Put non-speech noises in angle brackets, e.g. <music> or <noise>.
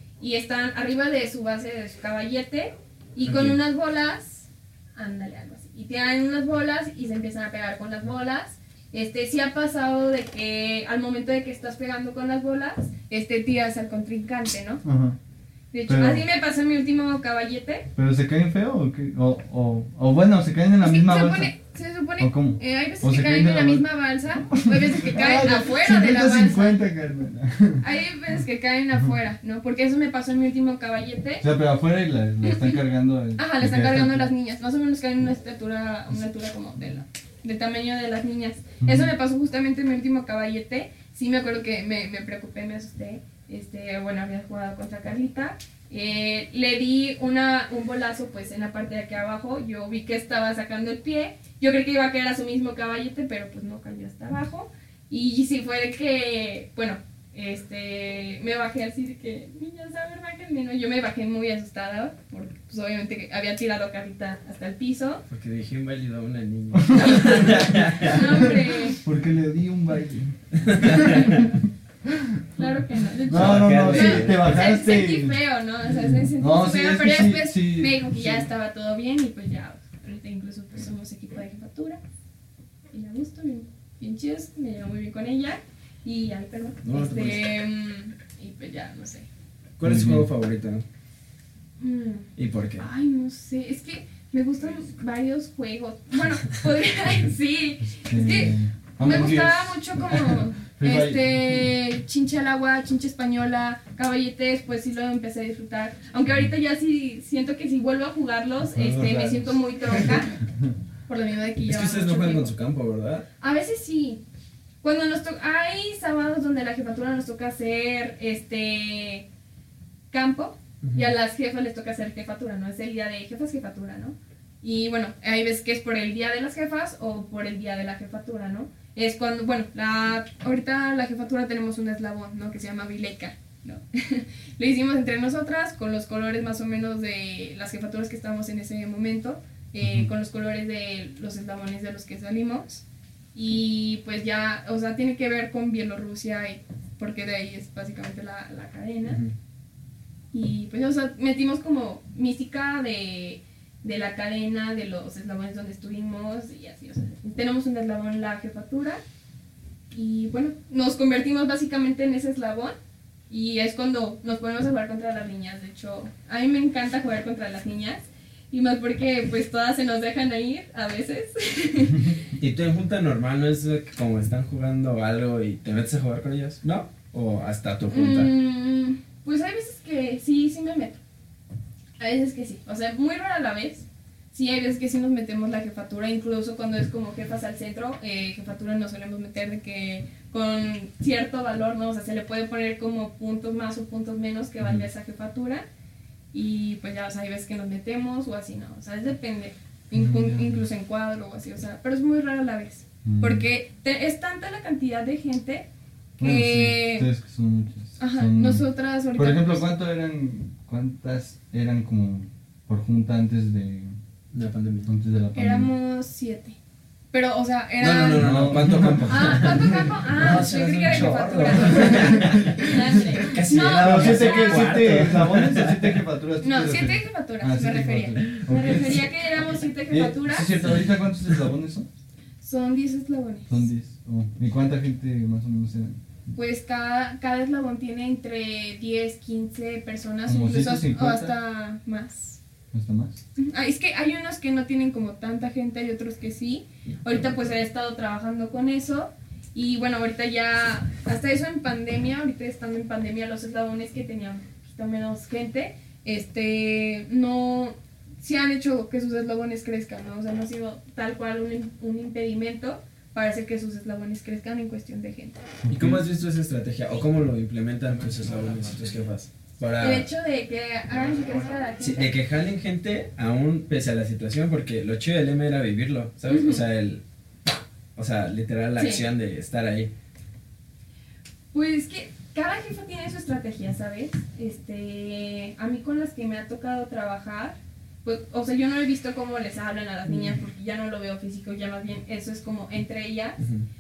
y están arriba de su base de su caballete y con Ok. unas bolas, ándale, algo así. Y tiran unas bolas y se empiezan a pegar con las bolas. Este, sí ha pasado de que al momento de que estás pegando con las bolas, este, tiras al contrincante, ¿no? Ajá. De hecho, Pero- así me pasó en mi último caballete. ¿Pero se caen feo o qué? O, o, o bueno, se caen en la que misma bolsa. supone, se supone ¿O cómo? eh, hay veces ¿O que caen en la la misma balsa, o hay veces que <laughs> caen Ah, afuera de la balsa. 50 Carmen. <laughs> Hay veces que caen afuera, ¿no? Porque eso me pasó en mi último caballete. O sea, pero afuera y la, la están <laughs> cargando. el- Ajá, le el están cargando las niñas. Más o menos caen en una estatura, una altura como de la, del tamaño de las niñas. Eso me pasó justamente en mi último caballete. Sí me acuerdo que me, me preocupé, me asusté. Este, bueno, había jugado contra Carlita. Eh, le di una, un bolazo pues en la parte de aquí abajo. Yo vi que estaba sacando el pie. Yo creí que iba a caer a su mismo caballete, pero pues no cayó hasta abajo. Y sí fue de que, bueno, este, me bajé así de que, niñas, a ver, bájenme, ¿no? Yo me bajé muy asustada, porque pues obviamente que había tirado a Carlita hasta el piso. Porque dije inválido a una niña. <laughs> No, hombre, Porque le di un baile. <laughs> claro que no. No, no, no, sí, te bajaste. Sentí y- feo, ¿no? O sea, me sentí No, sí, feo, es pero sí, después sí, me dijo que ya estaba todo bien y pues ya, ahorita incluso pues somos jefatura. Y me gustó, bien, bien chidos, me llevo muy bien con ella. Y. No, no te este, y pues ya, no sé. ¿Cuál es tu juego favorito? Mm. ¿Y por qué? Ay, no sé, es que me gustan varios juegos. Bueno, podría, sí. Es que <laughs> me gustaba Us. mucho como Fire. <laughs> este chinche al agua, chinche española, caballetes, pues sí lo empecé a disfrutar. Aunque ahorita ya sí siento que si vuelvo a jugarlos, este me siento muy tronca. <laughs> Por lo mismo de que Es que ustedes no juegan con su campo, ¿verdad? A veces sí. Cuando nos toca, hay sábados donde la jefatura nos toca hacer este campo y a las jefas les toca hacer jefatura, ¿no? Es el día de jefas jefatura, ¿no? Y bueno, hay veces que es por el día de las jefas o por el día de la jefatura, ¿no? Es cuando, bueno, la, ahorita la jefatura tenemos un eslabón, ¿no? Que se llama Vileca, ¿no? <laughs> Lo hicimos entre nosotras con los colores más o menos de las jefaturas que estábamos en ese momento, eh, con los colores de los eslabones de los que salimos. Y pues ya, o sea, tiene que ver con Bielorrusia, y, porque de ahí es básicamente la, la cadena. Ujú. Y pues, o sea, metimos como mística de, de la cadena, de los eslabones donde estuvimos y así, o sea, tenemos un eslabón en la jefatura y bueno, nos convertimos básicamente en ese eslabón y es cuando nos ponemos a jugar contra las niñas. De hecho, a mí me encanta jugar contra las niñas y más porque pues todas se nos dejan ir a veces. <laughs> ¿Y tú en junta normal no es como están jugando algo y te metes a jugar con ellos? ¿No? ¿O hasta tu junta? Mm, pues hay veces que sí, sí me meto. A veces que sí. O sea, muy rara la vez. Sí, hay veces que sí nos metemos la jefatura, incluso cuando es como jefas al centro, eh, jefatura nos solemos meter de que con cierto valor, ¿no? O sea, se le puede poner como puntos más o puntos menos que valga esa jefatura. Y pues ya, o sea, hay veces que nos metemos o así, ¿no? O sea, es depende. Inclu- Mm. incluso en cuadro o así, o sea, pero es muy rara la vez. Mm. Porque te- es tanta la cantidad de gente Bueno, sí, que... ustedes que son muchas. Ajá, Son- nosotras ahorita. Por ejemplo, ¿cuánto eran, ¿cuántas eran como por junta antes de, La pandemia. antes de la pandemia? Éramos siete. Pero, o sea, No, eran. no, no, no, no. ¿Cuánto campo? Ah, ¿cuánto campo? Ah, No, yo creí que era jefatura. <laughs> Casi no, era- Vamos siete, que, siete eslabones o siete jefaturas. ¿tú no, te siete jefaturas, Ah, me siete refería. jefaturas. Me refería que éramos siete Eh, jefaturas. Sí, es cierto. ¿Ahorita cuántos eslabones son? Son diez eslabones. Son 10. Oh, ¿Y cuánta gente más o menos eran? Pues cada, cada eslabón tiene entre 10, 15 personas, Como incluso 150. o hasta más. ¿Hasta más? Ah, es que hay unos que no tienen como tanta gente, hay otros que sí. Ahorita pues he estado trabajando con eso y bueno, ahorita ya, hasta eso en pandemia, ahorita estando en pandemia, los eslabones que tenían un poquito menos gente, este, no, sí han hecho que sus eslabones crezcan, ¿no? O sea, no ha sido tal cual un, un impedimento para hacer que sus eslabones crezcan en cuestión de gente. ¿Y cómo has visto esa estrategia? ¿O cómo lo implementan tus eslabones y tus jefas? Para... El hecho de que hagan que crezca la gente. Sí, de que jalen gente aún pese a la situación, porque lo chido del M era vivirlo, ¿sabes? Ujú. O sea, el... O sea, literal la Sí. acción de estar ahí. Pues que cada jefa tiene su estrategia, ¿sabes? Este, a mí con las que me ha tocado trabajar, pues, o sea, yo no he visto cómo les hablan a las niñas porque ya no lo veo físico, ya más bien eso es como entre ellas. Ujú.